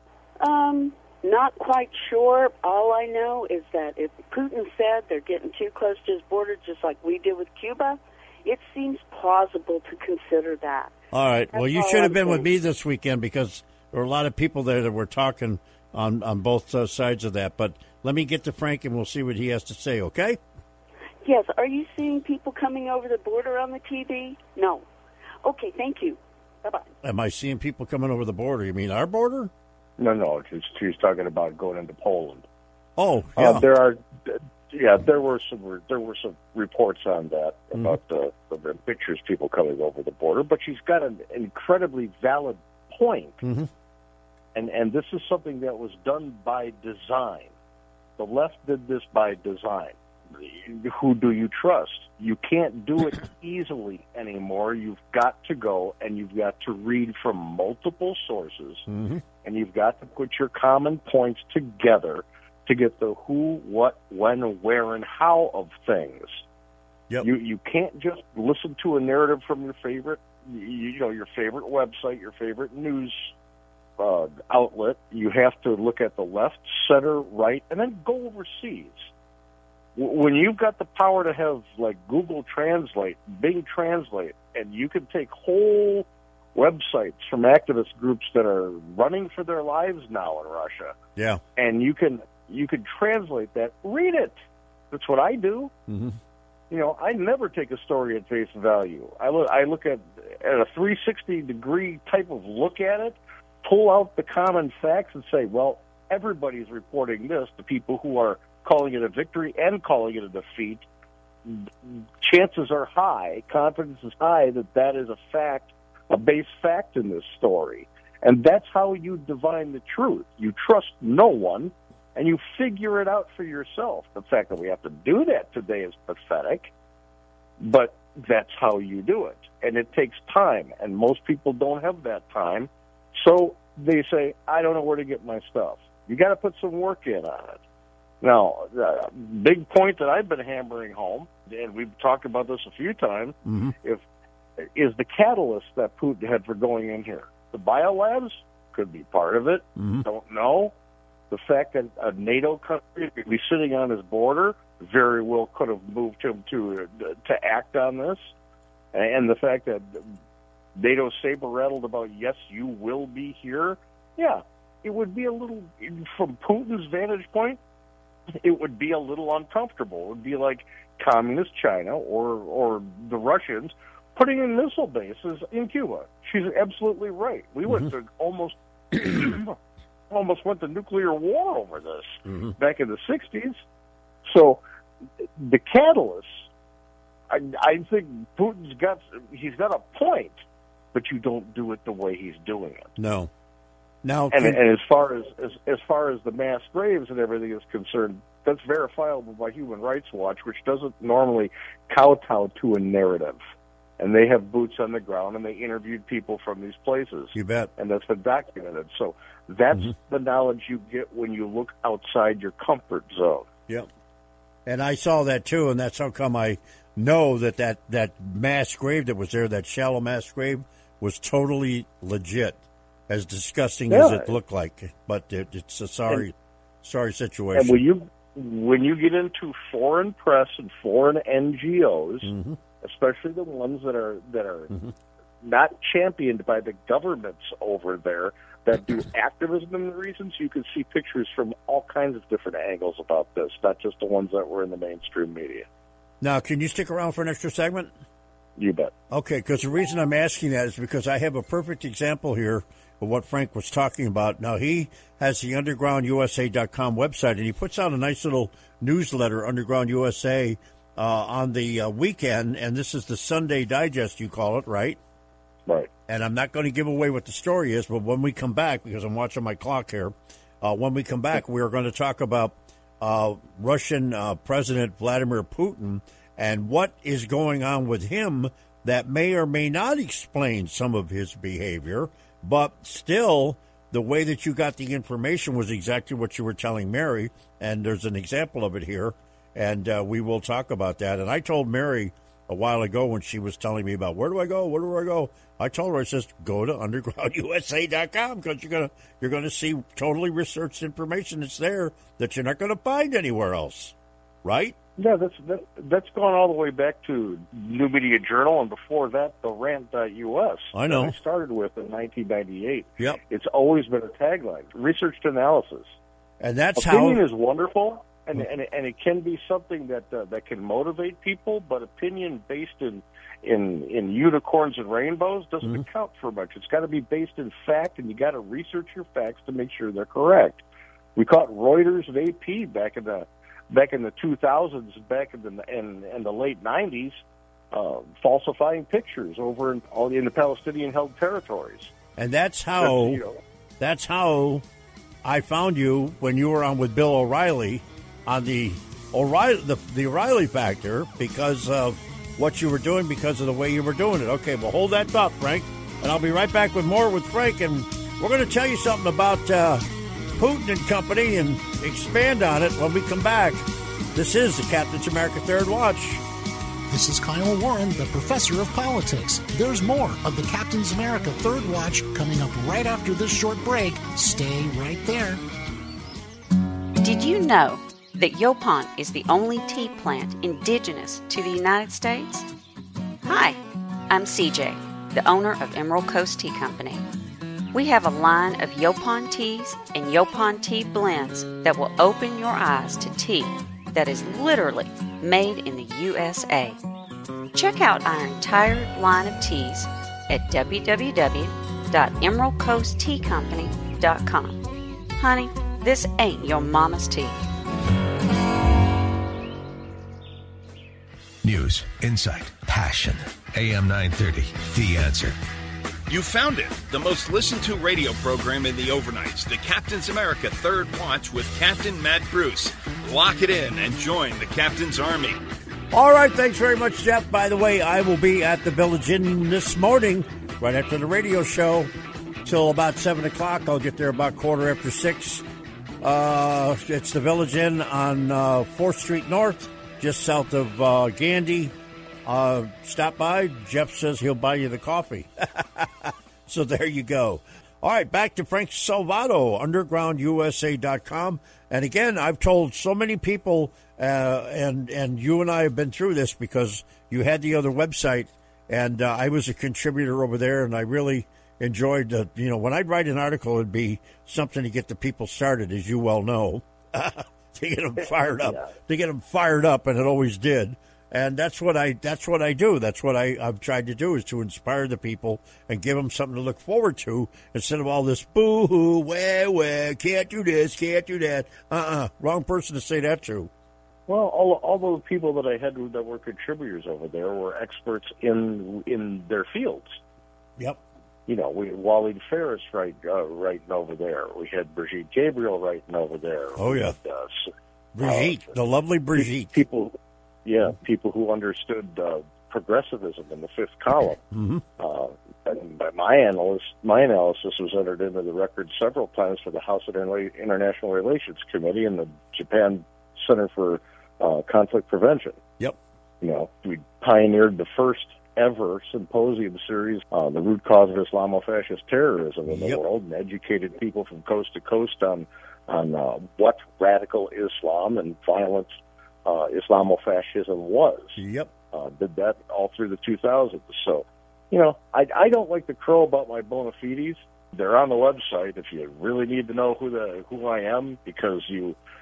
Um, not quite sure. All I know is that if Putin said they're getting too close to his border, just like we did with Cuba, it seems plausible to consider that. All right. well, you should have I'm been with me this weekend because there were a lot of people there that were talking on on both uh, sides of that. But let me get to Frank and we'll see what he has to say. Okay? Yes. Are you seeing people coming over the border on the TV? No. Okay. Thank you. Bye bye. Am I seeing people coming over the border? You mean our border? No, no, she's, she's talking about going into Poland. Oh, yeah. Uh, there are, yeah, there were some there were some reports on that Mm-hmm. about the, the pictures people coming over the border. But she's got an incredibly valid point, Mm-hmm. And and this is something that was done by design. The left did this by design. Who do you trust? You can't do it easily anymore. You've got to go and you've got to read from multiple sources Mm-hmm. and you've got to put your common points together to get the who, what, when, where, and how of things. Yep. You you can't just listen to a narrative from your favorite, you, you know, your favorite website, your favorite news uh, outlet. You have to look at the left, center, right, and then go overseas. When you've got the power to have like Google Translate, Bing Translate, and you can take whole websites from activist groups that are running for their lives now in Russia, Yeah. and you can you can translate that. Read it. That's what I do. Mm-hmm. You know, I never take a story at face value. I look I look at at a 360 degree type of look at it, pull out the common facts, and say, well, everybody's reporting this. The people who are calling it a victory and calling it a defeat, chances are high, confidence is high that that is a fact, a base fact in this story. And that's how you divine the truth. You trust no one, and you figure it out for yourself. The fact that we have to do that today is pathetic, but that's how you do it. And it takes time, and most people don't have that time. So they say, I don't know where to get my stuff. You got to put some work in on it. Now, the big point that I've been hammering home, and we've talked about this a few times, Mm-hmm. if is the catalyst that Putin had for going in here. The biolabs could be part of it. Mm-hmm. Don't know. The fact that a NATO country could be sitting on his border very well could have moved him to to act on this, and the fact that NATO saber rattled about yes, you will be here. Yeah, it would be a little from Putin's vantage point. It would be a little uncomfortable. It would be like communist China or or the Russians putting in missile bases in Cuba. She's absolutely right. We went to almost almost went to nuclear war over this Mm-hmm. back in the '60s. So the catalyst, I, I think Putin's got he's got a point, but you don't do it the way he's doing it. No. Now, And, can- and as far as, as as far as the mass graves and everything is concerned, that's verifiable by Human Rights Watch, which doesn't normally kowtow to a narrative. And they have boots on the ground, and they interviewed people from these places. You bet. And that's been documented. So that's Mm-hmm. the knowledge you get when you look outside your comfort zone. Yep. And I saw that too, and that's how come I know that that, that mass grave that was there, that shallow mass grave, was totally legit, as disgusting as it looked like. But it, it's a sorry, And- sorry And situation. when you when you get into foreign press and foreign NGOs, Mm-hmm. especially the ones that are that are not championed by the governments over there that do activism and reasons, you can see pictures from all kinds of different angles about this, not just the ones that were in the mainstream media. now, can you stick around for an extra segment? You bet. Okay, because the reason I'm asking that is because I have a perfect example here of what Frank was talking about. Now, he has the undergroundusa.com website, and he puts out a nice little newsletter, Underground USA, uh, on the uh, weekend, and this is the Sunday Digest, you call it, right? Right. And I'm not going to give away what the story is, but when we come back, because I'm watching my clock here, uh, when we come back, we are going to talk about uh, Russian uh, President Vladimir Putin and what is going on with him that may or may not explain some of his behavior, but still, the way that you got the information was exactly what you were telling Mary, and there's an example of it here, and uh, we will talk about that. And I told Mary a while ago when she was telling me about where do I go, where do I go. I told her I says go to undergroundusa.com because you're gonna you're gonna see totally researched information that's there that you're not gonna find anywhere else, right? Yeah, that's that, that's gone all the way back to New Media Journal, and before that, the Rant.us. I know. I started with in 1998. Yep. It's always been a tagline: research to analysis. And that's opinion how is wonderful, and and it, and it can be something that uh, that can motivate people. But opinion based in in in unicorns and rainbows doesn't Mm-hmm. account for much. It's got to be based in fact, and you got to research your facts to make sure they're correct. We caught Reuters and AP back in the back in the 2000s, back in the in, in the late 90s, uh, falsifying pictures over in all in the Palestinian-held territories. And that's how you know, that's how I found you when you were on with Bill O'Reilly on the O'Reilly the, the O'Reilly factor because of what you were doing because of the way you were doing it. Okay, well hold that thought, Frank, and I'll be right back with more with Frank, and we're going to tell you something about uh, Putin and company and expand on it when we come back. This is the Captain's America Third Watch. This is Kyle Warren, the professor of politics. There's more of the Captain's America Third Watch coming up right after this short break. Stay right there. Did you know that Yaupon is the only tea plant indigenous to the United States? Hi, I'm CJ, the owner of Emerald Coast Tea Company. We have a line of Yaupon teas and Yaupon tea blends that will open your eyes to tea that is literally made in the USA. Check out our entire line of teas at www.emeraldcoastteacompany.com. Honey, this ain't your mama's tea. News, insight, passion. AM 930, The Answer. You found it, the most listened to radio program in the overnights, the Captain's America Third Watch with Captain Matt Bruce. Lock it in and join the Captain's Army. All right, thanks very much, Jeff. By the way, I will be at the Village Inn this morning, right after the radio show, till about seven o'clock. I'll get there about quarter after six. Uh, it's the Village Inn on uh, Fourth Street North, just south of uh, Gandy. Uh, stop by. Jeff says he'll buy you the coffee. so there you go. All right, back to Frank Salvato, undergroundusa.com. And again, I've told so many people, uh, and and you and I have been through this because you had the other website, and uh, I was a contributor over there, and I really enjoyed. Uh, you know, when I'd write an article, it'd be something to get the people started, as you well know, to get them fired up, to get them fired up, and it always did. And that's what I that's what I do. That's what I, I've tried to do is to inspire the people and give them something to look forward to instead of all this boo hoo, wah wah, can't do this, can't do that. Uh uh wrong person to say that to. Well, all, all the people that I had that were contributors over there were experts in in their fields. Yep. You know, we had Walid Phares right, uh, writing over there. We had Brigitte Gabriel writing over there. Oh, We yeah. had, uh, Brigitte, the lovely Brigitte. People, yeah, people who understood uh, progressivism in the fifth column. Mm-hmm. Uh, and by my analysis, my analysis was entered into the record several times for the House Inter- International Relations Committee and the Japan Center for uh, Conflict Prevention. Yep. You know, we pioneered the first ever symposium series on the root cause of Islamo-fascist terrorism in the Yep. world, and educated people from coast to coast on on uh, what radical Islam and violent uh, Islamofascism was. Yep. Uh, did that all through the 2000s. So, you know, I, I don't like to crow about my bona fides. They're on the website if you really need to know who the who I am because you